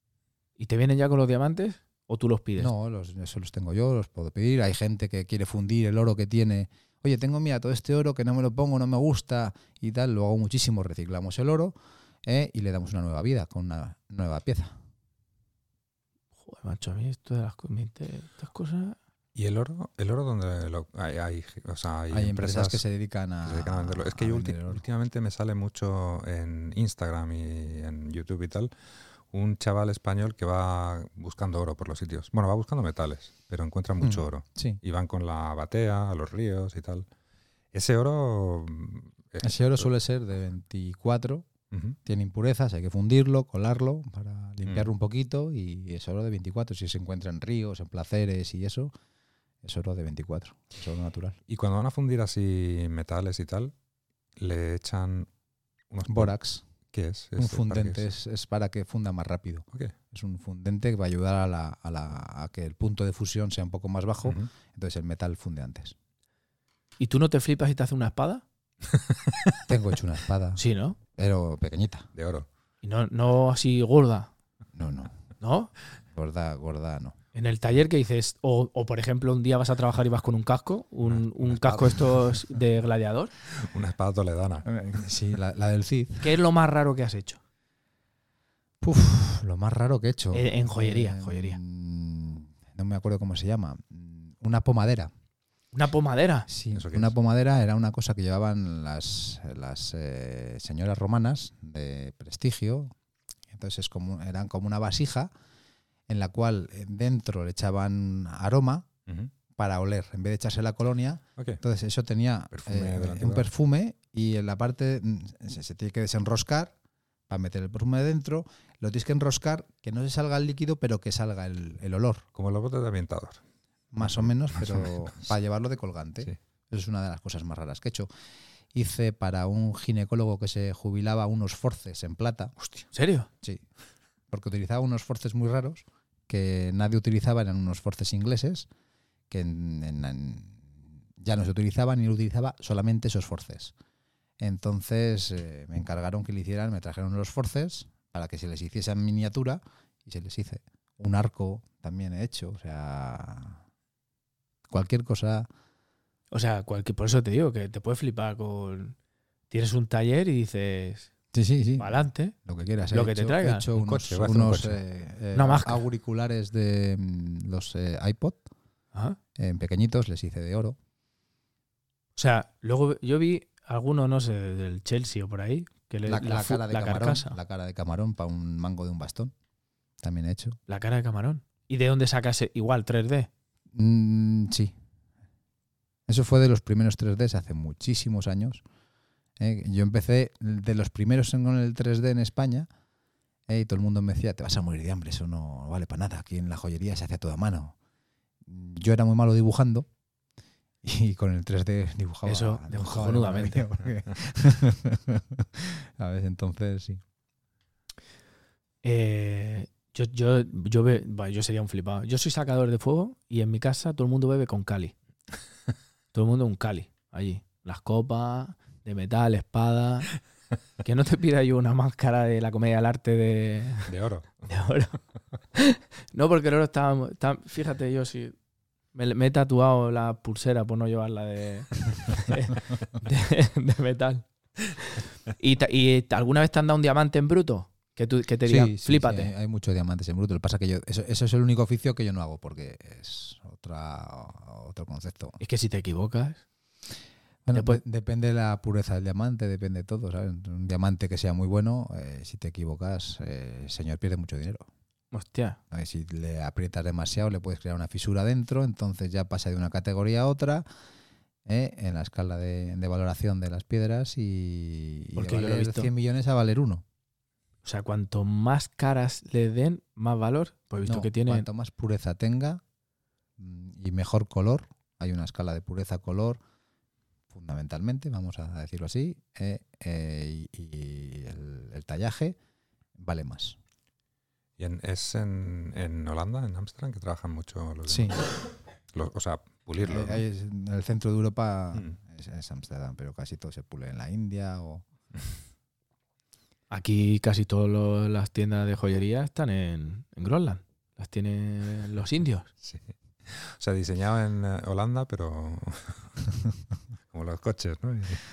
¿Y te vienen ya con los diamantes o tú los pides? No, los, eso los tengo yo, los puedo pedir. Hay gente que quiere fundir el oro que tiene. Oye, tengo, mira, todo este oro que no me lo pongo, no me gusta y tal. Lo hago muchísimo, reciclamos el oro eh, y le damos una nueva vida con una nueva pieza. Joder, macho, a mí esto de las co- me inter- estas cosas... ¿y el oro? ¿El oro donde lo hay? hay- o sea, hay, Hay empresas que se dedican a, Pues que se dedican a venderlo. Es que a yo vender ulti- el oro. últimamente me sale mucho en Instagram y en YouTube y tal un chaval español que va buscando oro por los sitios. Bueno, va buscando metales, pero encuentra mucho Mm. oro. Sí. Y van con la batea a los ríos y tal. Ese oro... mm, es- Ese oro suele ser de 24 Ujú. tiene impurezas, hay que fundirlo, colarlo para limpiarlo Mm. un poquito y es oro de 24. Si se encuentra en ríos, en placeres y eso, es oro de 24, es oro natural. Y cuando van a fundir así metales y tal, le echan unos... Bórax, ¿Qué es? un ¿Este? ¿Para qué fundente, Este es? es, es para que funda más rápido. Ok. Es un fundente que va a ayudar a, la- a la- a que el punto de fusión sea un poco más bajo, Ujú. entonces el metal funde antes. ¿Y tú no te flipas y te hace una espada? Tengo hecho una espada, Sí, ¿no? pero pequeñita. De oro. Y no, no así gorda, No, no, ¿no? gorda, gorda, no. En el taller que dices, o, o, por ejemplo, un día vas a trabajar y vas con un casco, Ah, un, un casco estos de gladiador. Una espada toledana. Sí, la, la del Cid. ¿Qué es lo más raro que has hecho? Puf, Pues lo más raro que he hecho. Eh, en joyería, joyería. mm, No me acuerdo cómo se llama. Mm, Una pomadera. Una pomadera. Sí, ¿Eso qué una es? pomadera era una cosa que llevaban las, las eh, señoras romanas de prestigio. Entonces es como, eran como una vasija en la cual eh, dentro le echaban aroma Ujú. para oler. En vez de echarse la colonia, Ok. entonces eso tenía Perfume eh, de la un antigüedad. perfume y en la parte mm, se, se tiene que desenroscar para meter el perfume dentro, lo tienes que enroscar, que no se salga el líquido, pero que salga el, el olor, Como los botes de ambientador. más o menos, pero para llevarlo de colgante. Sí. Eso es una de las cosas más raras que he hecho. Hice para un ginecólogo que se jubilaba unos forces en plata, ¿En serio? Sí. Porque utilizaba unos forces muy raros que nadie utilizaba, eran unos forces ingleses que en- en- en- ya no se utilizaban y utilizaba solamente esos forces. Entonces eh, me encargaron que le hicieran, me trajeron los forces para que se les hiciese en miniatura y se les hice. Un arco también he hecho, o sea, cualquier cosa. O sea, cualquier, por eso te digo que te puedes flipar con. Tienes un taller y dices, Sí, sí, sí. pa'lante. Lo que quieras. Lo he que te hecho- he traigan. hecho Un unos, coche, voy a hacer un unos, coche. eh, eh, Una máscara. auriculares de mm, los eh, iPod. Ajá. en pequeñitos, les hice de oro. O sea, luego yo vi alguno, no sé, del Chelsea o por ahí, que le, La, la fu- cara de la camarón, carcasa, la cara de camarón para un mango de un bastón. También he hecho. la cara de camarón. ¿Y de dónde sacas e- igual 3D? Mm, sí. Eso fue de los primeros 3Ds hace muchísimos años. Eh, Yo empecé de los primeros en- con el 3D en España eh, y todo el mundo me decía, te vas a morir de hambre, eso no vale para nada, aquí en la joyería se hace a toda mano. Yo era muy malo dibujando y con el 3D dibujaba. Eso, dibujaba de cojonudamente. maravilla, porque- a ver, entonces sí. Eh, yo, yo, yo, ve- bah, yo sería un flipado. Yo soy sacador de fuego y en mi casa todo el mundo bebe con cali. todo el mundo un cali allí. Las copas, de metal, espada. Que no te pida yo una máscara de la comedia del arte de, de oro. de oro. No, porque el oro está, está- Fíjate, yo si me, me he tatuado la pulsera por no llevarla de, de, de- de metal. ¿Y, ta- y ta- alguna vez te han dado un diamante en bruto? Que, tú, que te Sí, digan, sí, sí, flipate. hay, hay muchos diamantes en bruto. Lo que pasa es que yo, eso, eso es el único oficio que yo no hago porque es otra, otro concepto. Es que si te equivocas. Bueno, Después- de- depende de la pureza del diamante, depende de todo. ¿sabes? Un diamante que sea muy bueno, eh, si te equivocas, eh, el señor pierde mucho dinero. Hostia. A ver, Si le aprietas demasiado, le puedes crear una fisura dentro, entonces ya pasa de una categoría a otra ¿eh? en la escala de, de valoración de las piedras y, y de Porque yo lo he valer visto. 100 millones a valer uno. O sea, cuanto más caras le den, más valor. Pues he visto No, que tiene. Cuanto más pureza tenga mm, y mejor color, hay una escala de pureza-color fundamentalmente, vamos a decirlo así, ¿eh? Eh, y, y el- el tallaje vale más. Y en- es en, en Holanda, en Ámsterdam, que trabajan mucho los Sí. los- o sea, pulirlo. Eh, ¿no? ahí es- en el centro de Europa Mm. es- es Amsterdam, pero casi todo se pule en la India o Aquí casi todas las tiendas de joyería están en, en Groenland. Las tienen los indios. Sí. O sea, diseñado en eh, Holanda, pero como los coches, ¿no? Y-